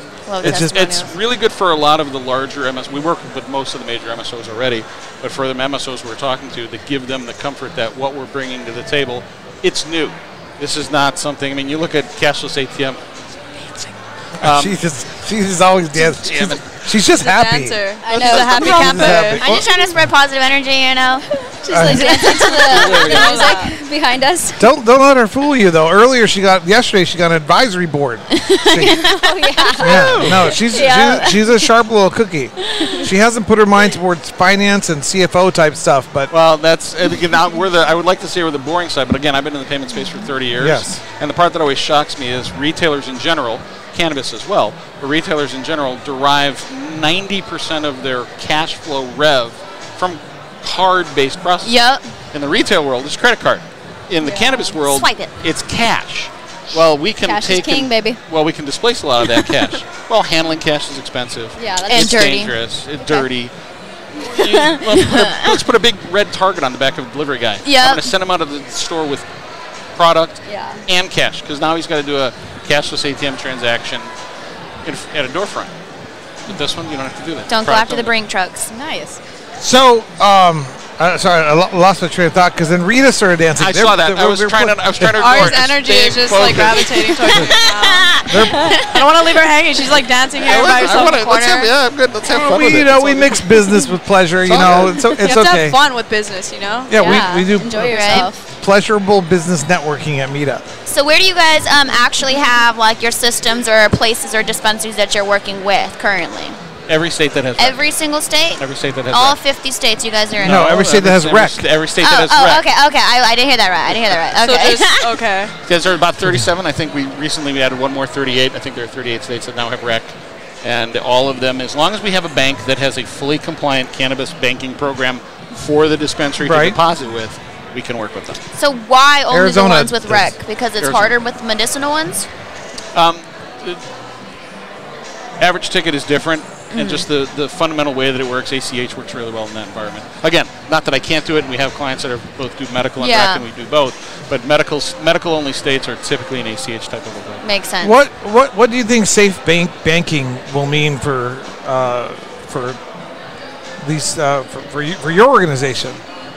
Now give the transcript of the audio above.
Love it's testimonials. it's really good for a lot of the larger MS. We work with most of the major MSOs already, but for the MSOs we're talking to, to give them the comfort that what we're bringing to the table, it's new. This is not something. I mean, you look at cashless ATM. Um, she's just she's just always dancing. Damn She's, she's just happy. Dancer. I She's a know. happy She's camper. happy. I'm just trying to spread positive energy, you know. She's like dancing to the, the music behind us. Don't don't let her fool you though. Earlier she got yesterday she got an advisory board. She- Oh yeah. yeah, no, she's, Yeah. she's she's a sharp little cookie. She hasn't put her mind towards finance and CFO type stuff, but Well, that's and again, now we're the. I would like to say we're the boring side, but again, I've been in the payment space for 30 years. Yes. And the part that always shocks me is retailers in general, cannabis as well, but retailers in general derive 90% of their cash flow rev from card-based processing. Yup. In the retail world, it's credit card. In the cannabis world, Swipe it. it's cash. Well, we can Cash is take king, and- baby. Well, we can displace a lot of that cash. Well, handling cash is expensive Yeah. That's And it's dirty. dangerous. It's dirty. You- let's, put a, let's put a big red target on the back of the delivery guy. Yep. I'm going to send him out of the store with product Yeah. and cash because now he's got to do a cashless ATM transaction in, f- at a door front. But this one, you don't have to do that. Don't go Product after the only. brink trucks. nice. so um, uh, sorry, I lo- lost my train of thought because then Rita started dancing. I They're- saw that. I they're- was they're trying put- to. I was trying to. Ari's ignore it. energy Stay is just like focused. gravitating towards me now. I don't want to leave her hanging. She's like dancing here I by wanna- I herself in the wanna- let's corner. have- yeah, I'm good. Let's have fun we, with you it. know, It's we all mix business with pleasure. You all know, good. it's, o- You it's have to okay. have fun with business, you know? Yeah, Yeah. we, we do Enjoy p- yourself. pleasurable business networking at Meetup. So where do you guys um, actually have like your systems or places or dispensaries that you're working with currently? good. Every state that has. rec. Every single state? Every state that has. All rec. 50 states you guys are in. No, every state that has every rec. st- Every state Oh, that has oh, rec. okay, okay. I, I didn't hear that right. I didn't hear that right. So Okay. there's, okay. Because there are about 37. I think we recently we added one more 38. I think there are 38 states that now have rec, and all of them, as long as we have a bank that has a fully compliant cannabis banking program for the dispensary to Right. deposit with, we can work with them. so why only Arizona the ones with does- rec? Because it's Arizona. harder with medicinal ones? Um, the average ticket is different, and just the, the fundamental way that it works, ACH works really well in that environment. Again, not that I can't do it, and we have clients that are both do medical and Yeah. rec, and we do both. But medical medical only states are typically an ACH type of event. Makes sense. What what what do you think safe bank banking will mean for uh, for these uh, for for, you, for your organization?